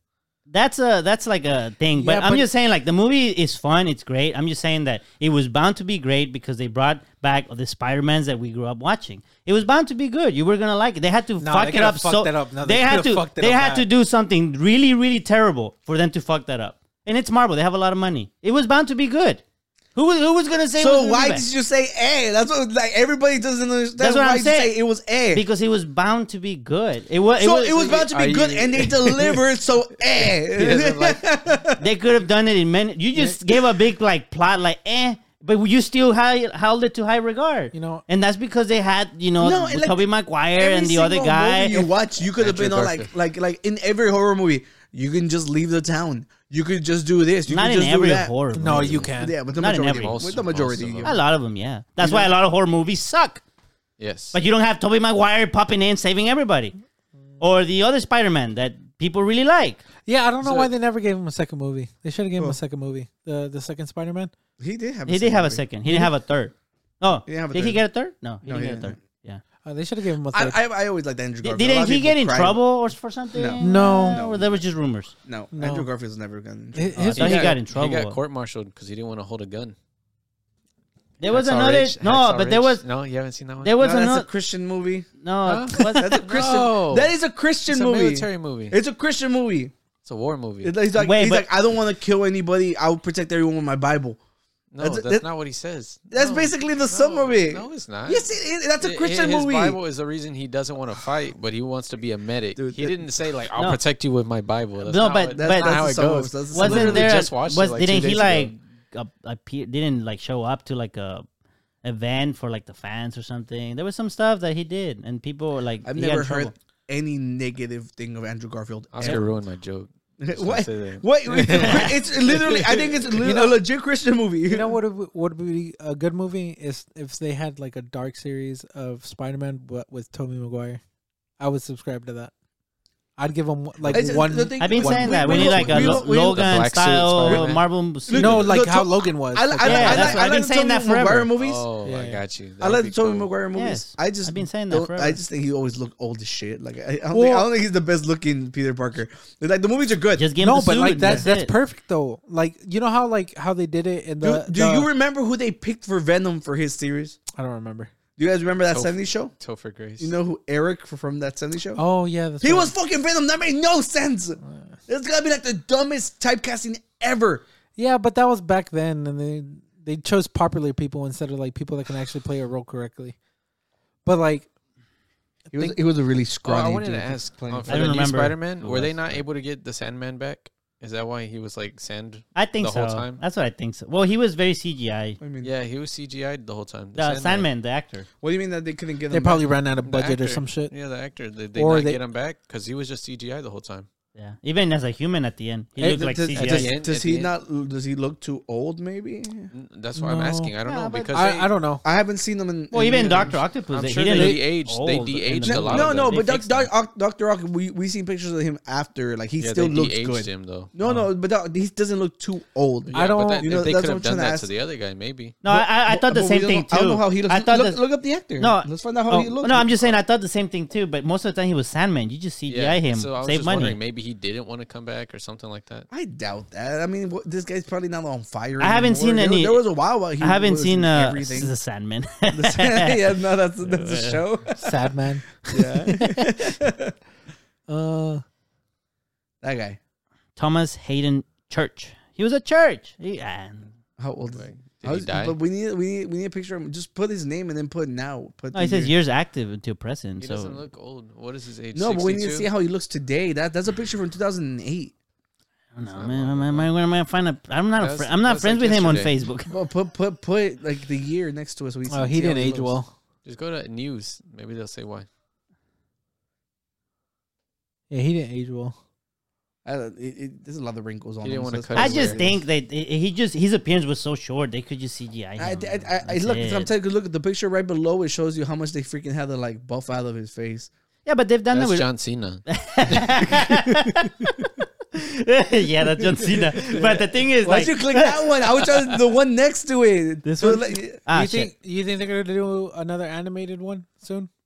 That's a that's like a thing, but Yeah, I'm but- just saying like the movie is fun, it's great. I'm just saying that it was bound to be great because they brought back the Spider Mans that we grew up watching. It was bound to be good. You were gonna like it. They had to No, fuck they it could've up. fucked so that up. No, they, they had could've to fucked it they up had to bad. do something really really terrible for them to fuck that up. And it's Marvel. They have a lot of money. It was bound to be good. Who was- who was gonna say? it was So gonna be why bad? did you say eh? That's what like everybody doesn't understand. That's what why I'm you saying. Say it was eh. Because it was bound to be good. It was. so it was about to Are be good, you- and they delivered. So He eh. doesn't like- They could have done it in many. You just gave a big like plot, like eh, but you still high, held it to high regard. You know- and that's because they had you know No, and, like, Toby Maguire Every and the other single guy. movie you watch, you could have Andrew been on Garfield. like like like in every horror movie. You can just leave the town. You could just do this. You Not could in just every do that. horror. Movie. No, you can't. Yeah, but the Not in majority. every- With Most- the majority. most of you them. A can. lot of them, yeah. That's why a lot of horror movies suck. yes. But you don't have Toby Maguire popping in saving everybody, or the other Spider-Man that people really like. Yeah, I don't know So- why they never gave him a second movie. They should have given him Well- a second movie. The the second Spider Man. He did have. He did have a movie. second. He didn't have a third. Oh, He didn't have a did he third. get a third? No, he No, didn't he get a third. didn't. Yeah. Uh, they should have given him a third. I, I, I always liked Andrew Did, Garfield. A lot didn't of he people get in cried. trouble or for something? No. Or there was just rumors. No, No. Andrew Garfield's never gotten. Hi- I his- thought he got in He trouble. got court-martialed because he didn't want to hold a gun. There was Hacksaw another Ridge- no, Hacksaw but there Ridge. was No, you haven't seen that one. there No, was that's a another Christian movie. no. it was- That's a Christian. No. That is a Christian it's a movie. military movie. It's a Christian movie. It's a war movie. It's like- He's like, Wait, he's but- like I don't want to kill anybody. I'll protect everyone with my Bible. no, that's- that's, that- not what he says. That's No. basically the No, sum of it. No, it's not. Yes, it, it, that's a Hi- Christian his movie. Bible is the reason he doesn't want to fight, but he wants to be a medic. Dude, he that- didn't say like, "I'll No. protect you with my Bible." That's No, not but- but- what- that's not That's how the it sum of- that's goes. the sum of wasn't literally it. there just watched it, was like, two didn't he days like a, a, pe- didn't like show up to like a event for like the fans or something? There was some stuff that he did, and people were like I've he got in never heard trouble. any negative thing of Andrew Garfield. Oscar ever. ruined my joke. Just don't What? say that. What? It's literally. I think it's li- a legit Christian movie. you know what would would be a good movie is if they had like a dark series of Spider Man but with Tobey Maguire. I would subscribe to that. I'd give him like It's- one. the thing- I've been One- saying we- that we we need like look- a we Lo- look- we look- The Logan black suit style Spider-Man. Marvel. no, Look, like look, how to- Logan was. I, li- Like, I, li- Yeah, I, li- that's what I I've like been the saying Tobey that forever. Maguire movies. Oh, Yeah, I yeah. got you. I That would like be the Tobey cool. Maguire movies. Yes, I just I've been saying that don't- I forever. just think he always looked old as shit. Like I, I, don't, think, I Well- don't think he's the best looking Peter Parker. It's Like the movies are good. Just give him no, the but suit, like that's that's it. perfect though. Like you know how like how they did it in do the. do the- you remember who they picked for Venom for his series? I don't remember. Do you guys remember that Oh. Toph. 70s show? Topher Grace. You know who Eric from that 70s show? Oh yeah, that's he right. was fucking Venom. That made no sense. Uh. It's gonna be like the dumbest typecasting ever. Yeah, but that was back then, and they they chose popular people instead of like people that can actually play a role correctly. But like, He was, he was a really Oh, I scrawny. wanted dude. to ask uh, for I don't the new remember Spider-Man. who Were they was, not but- able to get the Sandman back? Is that why he was like sand? I think the so. whole time? That's what I think so. Well, he was very CGI. What do you mean? Yeah, he was CGI'd the whole time. The Sandman, the actor. What do you mean that they couldn't get they him? probably ran out of the budget or actor. some shit. Yeah, the actor. Did they Or not they- get him back? Because he was just CGI the whole time. Yeah, even as a human at the end, he Hey, looked like Does, CGI. does- At the end- does at he the not? Does he look too old? Maybe. N- That's why I'm No. asking. I don't Yeah, know but- because they- I, I don't know. I haven't seen him in. Well, in even years. Doctor Octopus, I'm he sure didn't they look de-aged- they old in de-aged the a lot movie. No, of no, them. but They fixed Doctor him. Doctor Ock, we we seen pictures of him after. Like he Yeah, still they looks de-aged good. him though. No, Uh-huh. no, but that, he doesn't look too old. I don't- But that, you know, if they that's could what I'm have trying done to that ask. to the other guy, maybe. No, I, I, I thought the But same we don't- thing too. I don't know how he looks. I thought look, the- look up the actor. No, let's find out how oh, he looks. No, I'm just saying I thought the same thing too. But most of the time he was Sandman. You just CGI him, So I was save just money. wondering, maybe he didn't want to come back or something like that. I doubt that. I mean, what, this guy's probably not on fire. I haven't anymore. seen There- any- There was a while while he. I haven't was seen in uh, everything. the Sandman. yeah, no, that's that's a show. Sad man. yeah, Uh, that guy. Thomas Hayden Church. He was a church. He, ah, How old? is he? Did How he is- die? But we need we need we need a picture of him. Just put his name and then put now. Put no, the he says year. years active until present. He so doesn't look old. What is his age? No, but we need to 62? see how he looks today. That that's a picture from 2008. I don't know, man. I'm, I'm, I'm, gonna find a. I'm not. A That's- fri I'm not that's friends like with him on Facebook. Well, put put put like the year next to us. So we oh, see he how didn't age looks. well. Just go to news. Maybe they'll say why. Yeah, he didn't age well. I don't, it, it, there's a lot of wrinkles on. He didn't him, wanna it's cut I That's kinda just weird. think that i- he just his appearance was so short they could just CGI him. I, I, I, I That's look. it. I'm telling you, look at the picture right below. It shows you how much they freaking had to like buff out of his face. yeah, but they've done that That's with John Cena. yeah, that's John Cena. But the thing is, Why'd like, you click that one? I was trying the one next to it. This So, one? like, ah, you shit. think you think they're gonna do another animated one soon?